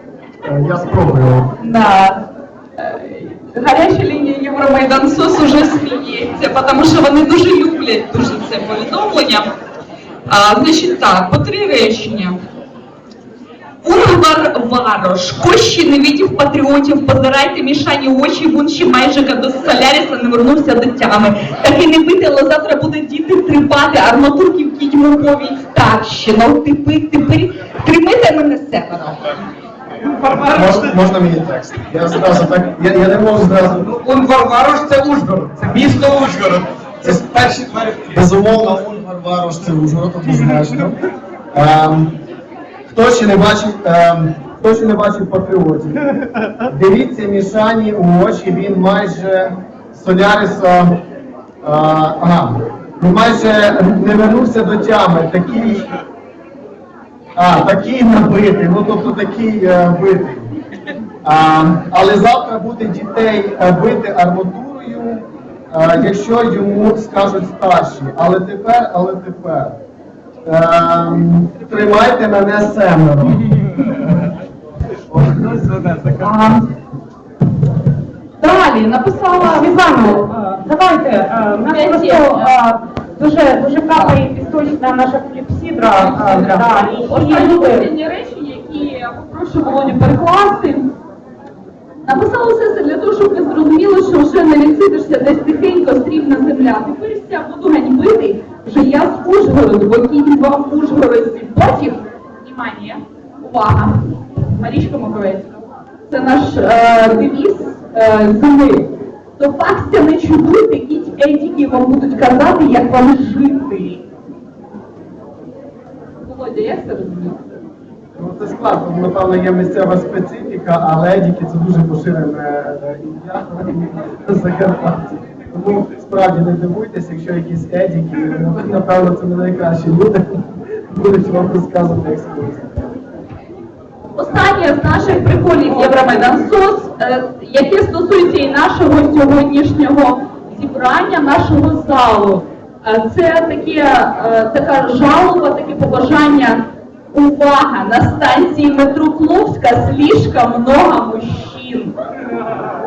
Я спробую. Да. Гаряча лінія Євромайдан СОС уже сміється, тому що вони дуже люблять дуже це повідомлення. А, значить так, по три речення. Варош, Кощі не видів патріотів, позирайте мішані очі, він ще майже до Соляріса не вернувся до тями. Так і не бити, але завтра буде діти трипати, арматурків кітьму повіть старщина. Типи, тепер тримайте мене семеро. Мож- можна мені текст? Я зразу так, я, я не можу зразу. Унварварош це Ужгород. Це місто Ужгород. Це перші двері. Безумовно, Ульгар Варош це Ужгород, однозначно. Ем, хто ще не бачив, ем, хто не бачив патріотів? Дивіться Мішані у очі, він майже Соляриса, ага, він майже не вернувся до тями, такий, а, такий набитий, ну тобто такий е, битий. А, але завтра буде дітей е, бити арматурою, е, якщо йому скажуть старші. Але тепер, але тепер. Ем, тримайте мене семеро. Далі написала е, давайте, е, в нас П'ять просто е, дуже, дуже капає пісточна наша кліпсідра. е, Кліпсідра. да, і- і Останні люди- останні речення, які я попрошу Володю перекласти. Написала все це для того, щоб ви зрозуміли, що вже не відсидишся десь тихенько стрімна земля. Тепер ся буду ганьбити, що я з Ужгороду, бо кінь вам Ужгородці. Потім, внимание, увага, Марічка Маковецька. Це наш е, девіз е, зими. То факстя не чудуйте, ідь етіки вам будуть казати, як вам жити. Володя, як це розумієш? Ну, це складно, напевно, є місцева специфіка, але едіки це дуже поширене е, ім'я Закарпатті. Тому справді не дивуйтесь, якщо якісь едіки, напевно, це не найкращі люди, будуть вам розказувати екскурсії. Останнє з наших приколів Євромайдан СОС, е, яке стосується і нашого сьогоднішнього зібрання, нашого залу. Е, Це таке, така жалоба, таке побажання. Увага! На станції метро Кловська слишком много мужчин.